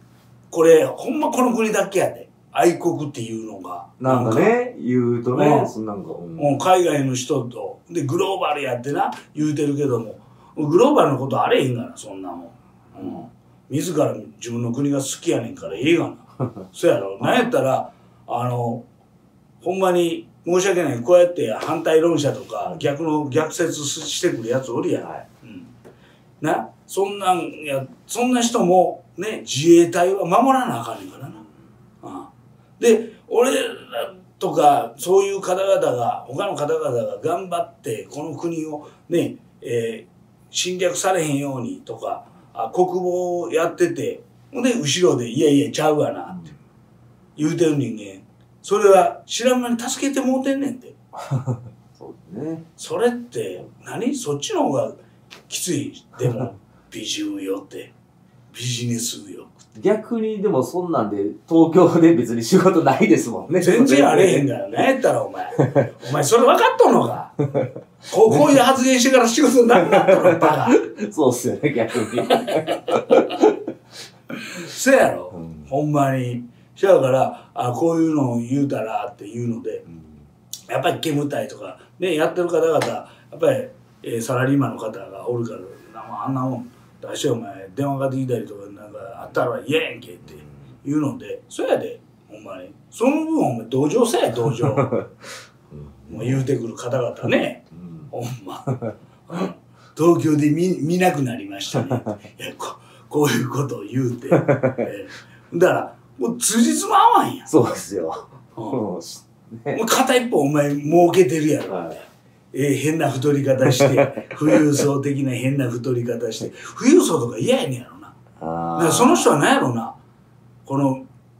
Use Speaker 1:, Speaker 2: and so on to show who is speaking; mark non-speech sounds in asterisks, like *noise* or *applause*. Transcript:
Speaker 1: これ、ほんまこの国だけやで。愛国っていうのが。
Speaker 2: なんかね、言うとね
Speaker 1: う、ん
Speaker 2: そんなんか、うん
Speaker 1: 海外の人と、で、グローバルやってな、言うてるけども、グローバルのことあれへんがな、そんなもん。うん。自ら自分の国が好きやねんからええがな。*laughs* そうやろ。なんやったら、あの、ほんまに申し訳ない。こうやって反対論者とか、逆の逆説してくるやつおるやん。
Speaker 2: はい
Speaker 1: うん。な、そんなんや、そんな人も、ね、自衛隊は守らなあかんねんからな。ああで、俺らとか、そういう方々が、他の方々が頑張って、この国をね、えー侵略されへんようにとか、あ国防をやってて、ほんで、後ろで、いやいや、ちゃうがな、って言うてる人間、それは知らん間に助けてもうてんねんって。*laughs*
Speaker 2: そうですね。
Speaker 1: それって何？そっちの方がきつい。でも美人よって。ビジネスよ。
Speaker 2: 逆にでもそんなんで東京で別に仕事ないですもんね。
Speaker 1: 全然あれへんからね。やったらお前。*laughs* お前それ分かっとんのか？こうこういう発言してから仕事なくなったのバカ。
Speaker 2: そうっすよね、逆に。*laughs*
Speaker 1: そやろ、
Speaker 2: うん。
Speaker 1: ほんまに。そやからあこういうのを言うたらっていうのでやっぱり煙たいとかねやってる方々やっぱり、えーサラリーマンの方がおるからなあんなもん出してお前電話かかってきたりとかなんかあったら嫌やんけって言うのでそやでほんまに。その分お前同情せえ同情。*laughs* もう言うてくる方々ね。
Speaker 2: うん。
Speaker 1: ほんま。うん東京で見見なくなりましたね。*laughs* いやここういうことを言うて、えー。だからもう辻褄合わんやん。
Speaker 2: そうですよ。
Speaker 1: うん。*laughs*
Speaker 2: うん
Speaker 1: もう片一方お前儲けてるやろ、
Speaker 2: はい
Speaker 1: えー変な太り方して *laughs* 富裕層的な変な太り方して富裕層とか嫌やねんやろな。だからその人は何やろな。この